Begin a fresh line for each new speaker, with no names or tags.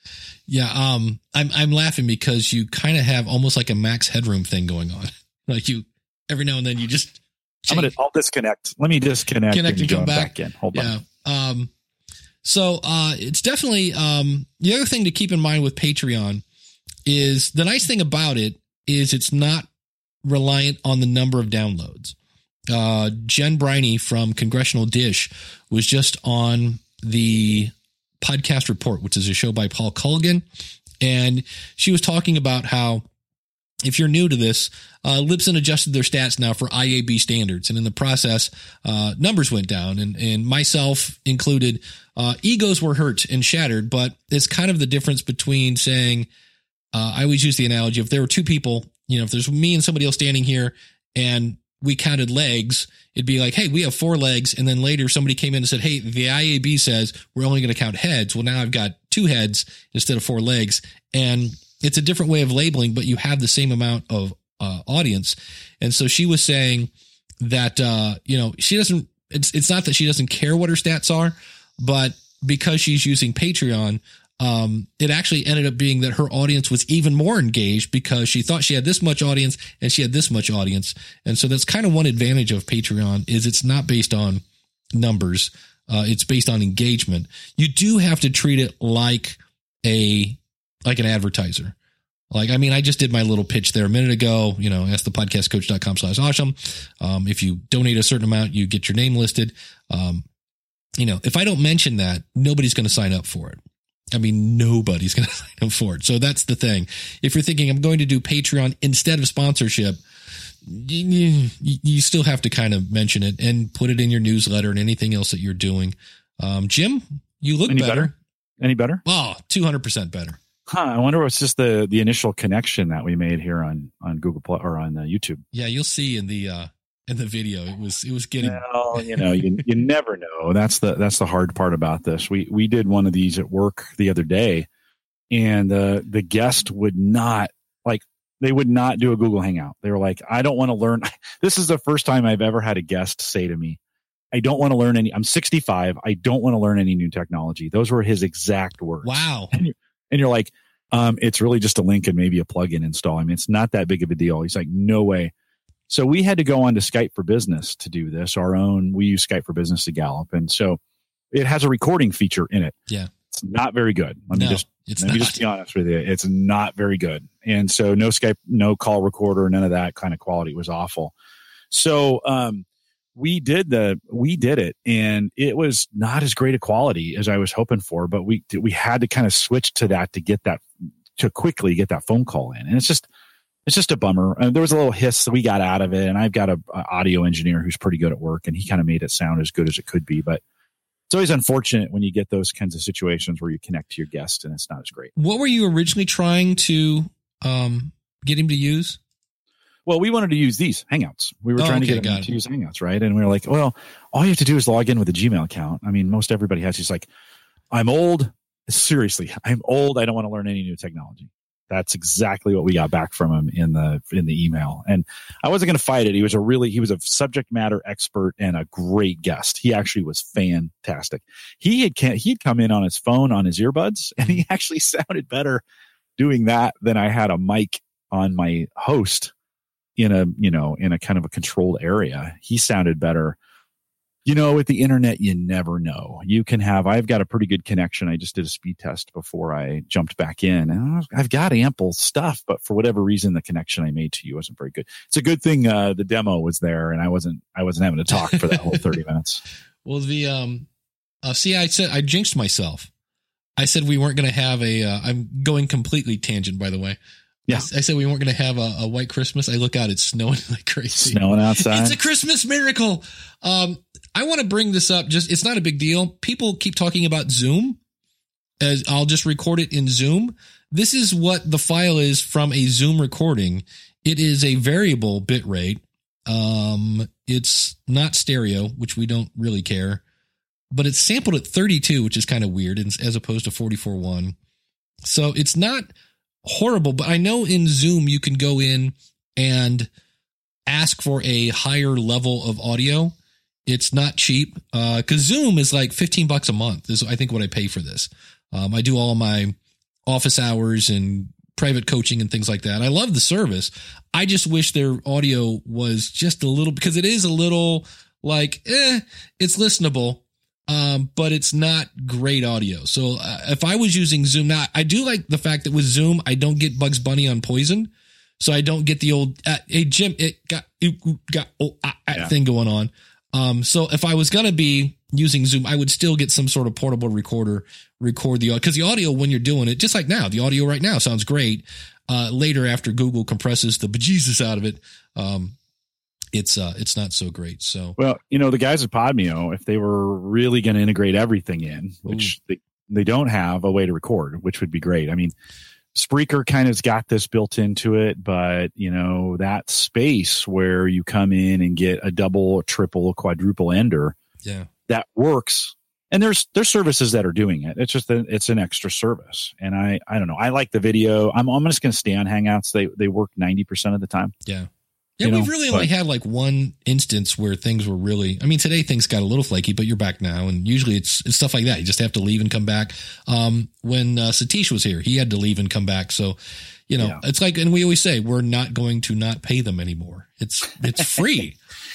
Yeah, um, I'm I'm laughing because you kind of have almost like a max headroom thing going on. Like you, every now and then you just.
I'm gonna, I'll disconnect. Let me disconnect
Connect and come
join
back.
in. Hold
yeah.
on.
Um, so uh, it's definitely um, the other thing to keep in mind with Patreon is the nice thing about it is it's not reliant on the number of downloads. Uh, Jen Briney from Congressional Dish was just on the podcast report, which is a show by Paul Colligan, and she was talking about how if you're new to this, uh, Libsyn adjusted their stats now for IAB standards, and in the process, uh, numbers went down, and and myself included. Uh, egos were hurt and shattered, but it's kind of the difference between saying, uh, I always use the analogy: if there were two people, you know, if there's me and somebody else standing here, and we counted legs, it'd be like, hey, we have four legs. And then later somebody came in and said, hey, the IAB says we're only going to count heads. Well, now I've got two heads instead of four legs. And it's a different way of labeling, but you have the same amount of uh, audience. And so she was saying that, uh, you know, she doesn't, it's, it's not that she doesn't care what her stats are, but because she's using Patreon, um, it actually ended up being that her audience was even more engaged because she thought she had this much audience and she had this much audience. And so that's kind of one advantage of Patreon is it's not based on numbers. Uh, it's based on engagement. You do have to treat it like a, like an advertiser. Like, I mean, I just did my little pitch there a minute ago, you know, ask the podcastcoach.com slash awesome. Um, if you donate a certain amount, you get your name listed. Um, you know, if I don't mention that, nobody's going to sign up for it. I mean, nobody's going to sign up for it. So that's the thing. If you're thinking I'm going to do Patreon instead of sponsorship, you, you still have to kind of mention it and put it in your newsletter and anything else that you're doing. Um, Jim, you look
Any
better.
better? Any better?
Oh, 200% better.
Huh, I wonder it's just the the initial connection that we made here on on Google Plus or on uh, YouTube.
Yeah, you'll see in the uh in the video. It was it was getting
Well, you know, you you never know. That's the that's the hard part about this. We we did one of these at work the other day, and uh, the guest would not like they would not do a Google Hangout. They were like, I don't want to learn. This is the first time I've ever had a guest say to me, I don't want to learn any. I'm 65. I don't want to learn any new technology. Those were his exact words.
wow.
And you're like, um, it's really just a link and maybe a plugin install. I mean, it's not that big of a deal. He's like, no way. So we had to go on to Skype for Business to do this. Our own, we use Skype for Business to Gallup, and so it has a recording feature in it.
Yeah.
it's not very good. Let me just
it's
let
not.
me just be honest with you. It's not very good. And so no Skype, no call recorder, none of that kind of quality It was awful. So um, we did the we did it, and it was not as great a quality as I was hoping for. But we we had to kind of switch to that to get that to quickly get that phone call in, and it's just it's just a bummer. Uh, there was a little hiss that we got out of it, and I've got a, a audio engineer who's pretty good at work, and he kind of made it sound as good as it could be, but. It's always unfortunate when you get those kinds of situations where you connect to your guest and it's not as great.
What were you originally trying to um get him to use?
Well, we wanted to use these Hangouts. We were
Oh,
trying
okay,
to get them to use Hangouts, right? And we were like, well, all you have to do is log in with a Gmail account. I mean, most everybody has. He's like, I'm old. Seriously, I'm old. I don't want to learn any new technology. That's exactly what we got back from him in the in the email. And I wasn't going to fight it. He was a really he was a subject matter expert and a great guest. He actually was fantastic. He had ca- he'd come in on his phone on his earbuds, and he mm-hmm. actually sounded better doing that than I had a mic on my host in a you know in a kind of a controlled area he sounded better you know with the internet you never know you can have i've got a pretty good connection i just did a speed test before i jumped back in and i've got ample stuff but for whatever reason the connection i made to you wasn't very good it's a good thing uh, the demo was there and i wasn't i wasn't having to talk for that whole 30 minutes
Well, the um, uh, see, I said I jinxed myself. I said we weren't going to have a. Uh, I'm going completely tangent, by the way.
Yeah.
I said we weren't going to have a, a white Christmas. I look out, it's snowing like crazy.
snowing outside
It's a Christmas miracle. Um, I want to bring this up. Just it's not a big deal. People keep talking about Zoom. As I'll just record it in Zoom. This is what the file is from a Zoom recording. It is a variable bit rate. Um, it's not stereo, which we don't really care, but it's sampled at 32, which is kind of weird, as opposed to 44.1. So it's not horrible, but I know in Zoom you can go in and ask for a higher level of audio. It's not cheap because Zoom is like 15 bucks a month. Is I think what I pay for this. Um, I do all my office hours and private coaching and things like that. I love the service. I just wish their audio was just a little because it is a little like eh, it's listenable, um, but it's not great audio. So uh, if I was using Zoom now, I do like the fact that with Zoom I don't get Bugs Bunny on Poison, so I don't get the old uh, hey Jim it got it got oh, ah, ah,
Yeah.
thing going on. Um, so if I was gonna be using Zoom, I would still get some sort of portable recorder, record the audio because the audio when you're doing it, just like now, the audio right now sounds great. Uh, later after Google compresses the bejesus out of it, um, it's uh, it's not so great. So
Well, you know, the guys at Podmeo, if they were really going to integrate everything in, which they, they don't have a way to record, which would be great. I mean, Spreaker kind of's got this built into it, but you know that space where you come in and get a double, a triple, a quadruple ender
Yeah.
that works. And there's there's services that are doing it. It's just that it's an extra service. And I I don't know. I like the video. I'm I'm just going to stay on Hangouts. They they work ninety percent of the time.
Yeah. Yeah,
You
we've
know,
really only had like one instance where things were really. I mean, today things got a little flaky, but you're back now, and usually it's it's stuff like that. You just have to leave and come back. Um, when uh, Satish was here, he had to leave and come back. So, you know,
Yeah.
it's like, and we always say we're not going to not pay them anymore. It's it's free.